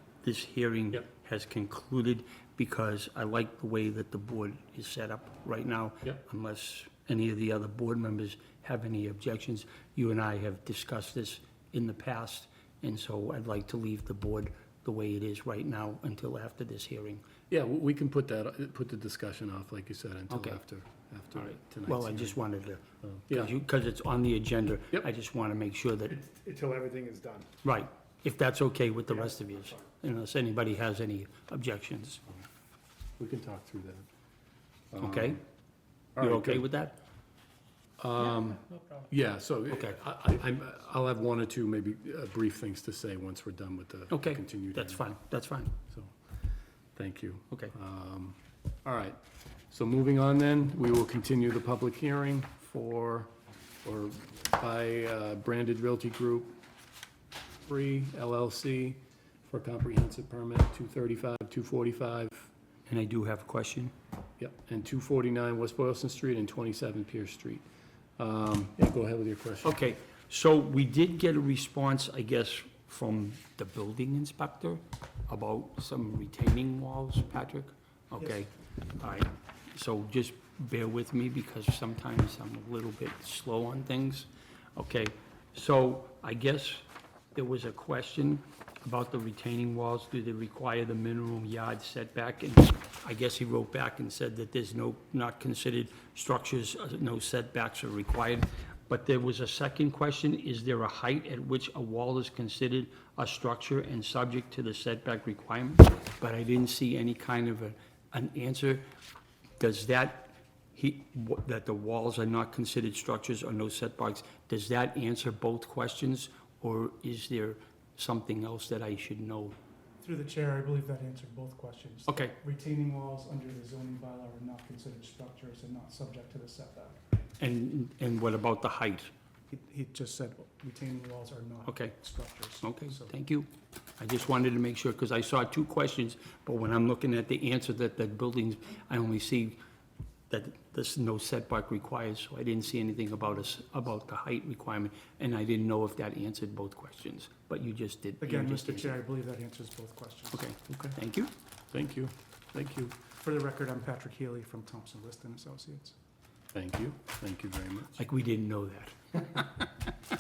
this hearing Yep. has concluded, because I like the way that the board is set up right now. Yep. Unless any of the other board members have any objections. You and I have discussed this in the past, and so I'd like to leave the board the way it is right now until after this hearing. Yeah, w- we can put that, put the discussion off, like you said, until Okay. after, after tonight's Well, I hearing. just wanted to, Oh. Yeah. because it's on the agenda. Yep. I just want to make sure that, Until everything is done. right, if that's okay with the rest of yous, unless anybody has any objections, We can talk through that. okay? Um, all You're right, okay good. with that? Yeah, so Okay. I- I, I'm, I'll have one or two maybe uh, brief things to say once we're done with the Okay, continued. that's hearing. fine, that's fine, So, thank you. okay. Um, All right, so moving on then, we will continue the public hearing for, or by uh, Branded Realty Group, Free LLC for comprehensive permit 235, 245, And I do have a question. Yep, and 249 West Boylston Street and 27 Pierce Street. Um, Yeah, go ahead with your question. Okay, so we did get a response, I guess, from the building inspector about some retaining walls, Patrick? Okay, all right, so just bear with me because sometimes I'm a little bit slow on things. Okay, so I guess there was a question about the retaining walls, do they require the minimum yard setback? And I guess he wrote back and said that there's no, not considered structures, uh, no setbacks are required. But there was a second question, is there a height at which a wall is considered a structure and subject to the setback requirement? But I didn't see any kind of a, an answer. Does that, he, wh- that the walls are not considered structures or no setbacks, does that answer both questions? Or is there something else that I should know? Through the chair, I believe that answered both questions. Okay, Retaining walls under the zoning bylaw are not considered structures and not subject to the setback. and, and what about the height? He, he just said retaining walls are not Okay. structures. Okay, So- thank you. I just wanted to make sure, because I saw two questions, but when I'm looking at the answer that the buildings, I only see that there's no setback required, so I didn't see anything about us, about the height requirement, and I didn't know if that answered both questions, but you just did. you Again, just Mr. answered. Chair, I believe that answers both questions. Okay, thank you. Thank you, thank you. For the record, I'm Patrick Healy from Thompson List and Associates. Thank you, thank you very much. Like, we didn't know that.